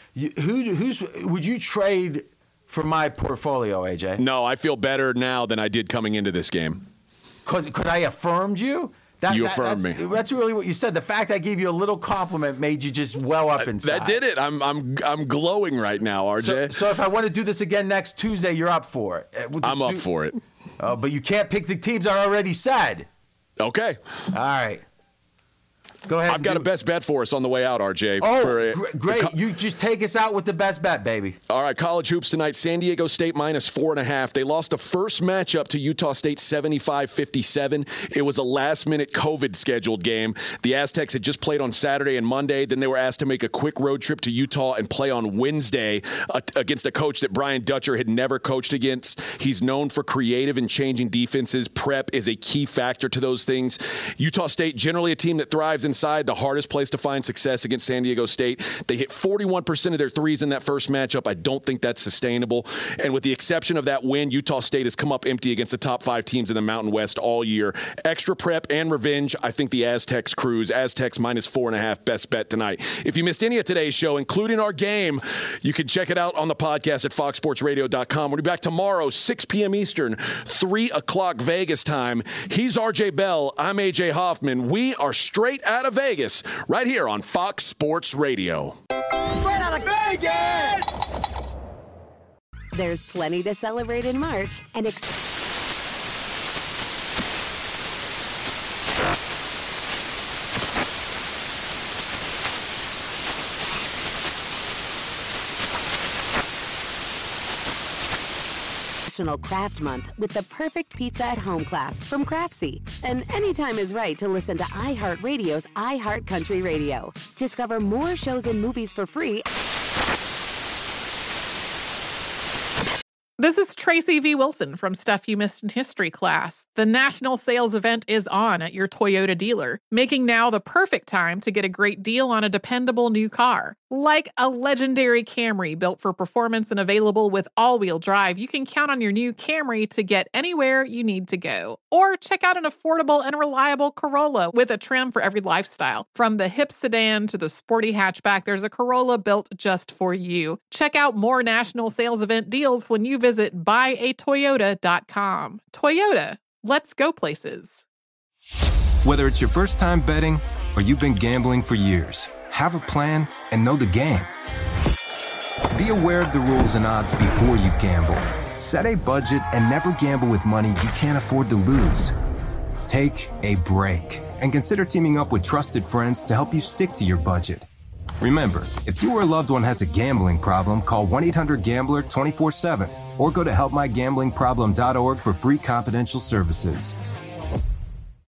You, who who's would you trade for my portfolio, AJ? No, I feel better now than I did coming into this game. Cause, could I affirmed you? That, You that- affirmed that's, me. That's really what you said. The fact I gave you a little compliment made you just well up inside. That did it. I'm I'm I'm glowing right now, RJ. So, so if I want to do this again next Tuesday, you're up for it. Uh, we'll I'm up for it. Oh, but you can't pick the teams I already said. Okay. All right. Go ahead. I've got a best bet for us on the way out, RJ. Oh, for gr- great! You just take us out with the best bet, baby. All right, college hoops tonight. San Diego State minus four and a half. They lost the first matchup to Utah State 75 57. It was a last minute COVID scheduled game. The Aztecs had just played on Saturday and Monday. Then they were asked to make a quick road trip to Utah and play on Wednesday uh, against a coach that Brian Dutcher had never coached against. He's known for creative and changing defenses. Prep is a key factor to those things. Utah State, generally a team that thrives inside, the hardest place to find success against San Diego State. They hit 41% of their threes in that first matchup. I don't think that's sustainable. And with the exception of that win, Utah State has come up empty against the top five teams in the Mountain West all year. Extra prep and revenge. I think the Aztecs cruise. Aztecs minus four and a half. Best bet tonight. If you missed any of today's show, including our game, you can check it out on the podcast at foxsportsradio.com. We'll be back tomorrow, 6 p.m. Eastern, 3 o'clock Vegas time. He's RJ Bell. I'm AJ Hoffman. We are straight out of Vegas, right here on Fox Sports Radio. Straight out of Vegas! There's plenty to celebrate in March and ex- National Craft Month with the perfect pizza at home class from Craftsy. And anytime is right to listen to iHeartRadio's iHeart Country Radio. Discover more shows and movies for free This is Tracy V. Wilson from Stuff You Missed in History class. The national sales event is on at your Toyota dealer, making now the perfect time to get a great deal on a dependable new car. Like a legendary Camry built for performance and available with all wheel drive, you can count on your new Camry to get anywhere you need to go. Or check out an affordable and reliable Corolla with a trim for every lifestyle. From the hip sedan to the sporty hatchback, there's a Corolla built just for you. Check out more national sales event deals when you visit buyatoyota.com. Toyota, let's go places. Whether it's your first time betting or you've been gambling for years, have a plan and know the game. Be aware of the rules and odds before you gamble. Set a budget and never gamble with money you can't afford to lose. Take a break and consider teaming up with trusted friends to help you stick to your budget. Remember, if you or a loved one has a gambling problem, call 1 800 Gambler 24 7 or go to helpmygamblingproblem.org for free confidential services.